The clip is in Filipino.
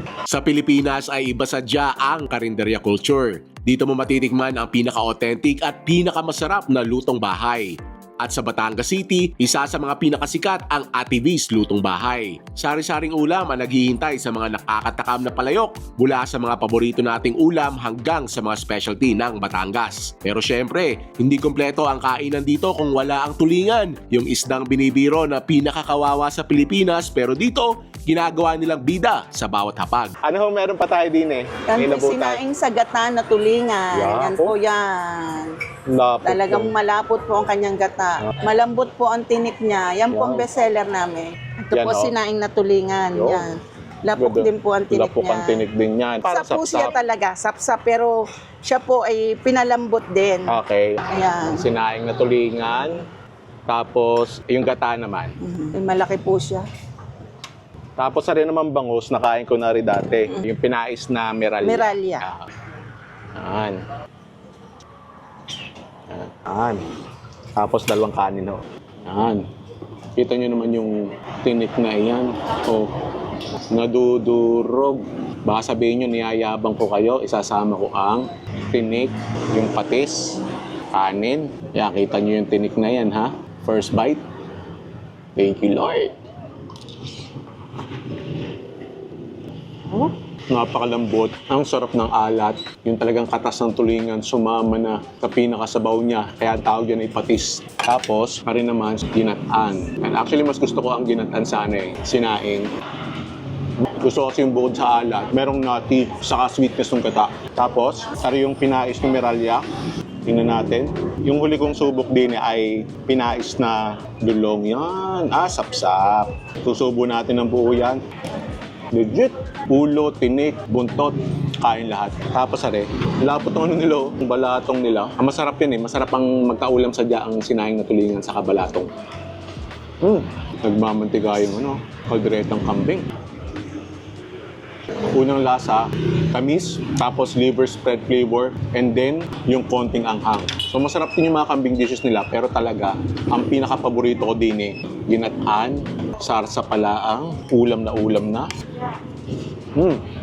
Sa Pilipinas ay iba sadya ang karinderya culture. Dito mo matitikman ang pinaka-authentic at pinakamasarap na lutong bahay. At sa Batangas City, isa sa mga pinakasikat ang Ate V's Lutong Bahay. Sari-saring ulam ang naghihintay sa mga nakakatakam na palayok mula sa mga paborito nating ulam hanggang sa mga specialty ng Batangas. Pero syempre, hindi kompleto ang kainan dito kung wala ang tulingan. Yung isdang binibiro na pinakakawawa sa Pilipinas pero dito, ginagawa nilang bida sa bawat hapag. Ano ho, meron pa tayo din eh? Yan May po sinaing sa gata na tulingan. Yan Yan po. po yan. Lapot Talagang po. malapot po ang kanyang gata. Malambot po ang tinik niya. Yan po ang Yan. bestseller namin. Ito Yan, po oh. sinaing na tulingan. Yo. Yan. Lapok Ganda. din po ang tinik Lapok niya. ang tinik din yan. Parang Sapso siya sapsap. talaga. Sapsap. Pero siya po ay pinalambot din. Okay. Ayan. Sinaing na tulingan. Tapos, yung gata naman. Mhm. Ay, Malaki po siya. Tapos, sa rin naman bangus, nakain ko na rin dati. Yung pinais na meralya. Meralya. Ah. Yan. Yan. Tapos, dalawang kanin ho. Yan. Kita nyo naman yung tinik na iyan. O, nadudurog. Baka sabihin nyo, niyayabang ko kayo. Isasama ko ang tinik, yung patis, kanin. Yan, kita nyo yung tinik na yan, ha? First bite. Thank you, Lord. Oh, napakalambot. Ang sarap ng alat. Yung talagang katas ng tulingan, sumama na sa pinakasabaw niya. Kaya tawag yan ay patis. Tapos, pa rin naman, ginatan. And actually, mas gusto ko ang ginatan sana eh. Sinaing. Gusto kasi yung bukod sa alat, merong nutty, saka sweetness ng gata. Tapos, sari yung pinais ng meralya. Tingnan natin. Yung huli kong subok din ay pinais na dulong. Yan. Ah, sapsap. Susubo natin ng buo yan. Legit. Ulo, tinik, buntot, kain lahat. Tapos are, lapot ng ano nila, ang balatong nila. Ang masarap yun eh. Masarap ang magkaulam sadya ang sinaing na tulingan sa kabalatong. Hmm. Nagmamantiga yung ano, kalderetang kambing. Unang lasa, tamis, tapos liver spread flavor, and then yung konting anghang. So masarap din yung mga kambing dishes nila, pero talaga, ang pinaka-paborito ko din eh, ginataan, sarsa palaang, ulam na ulam na. Hmm.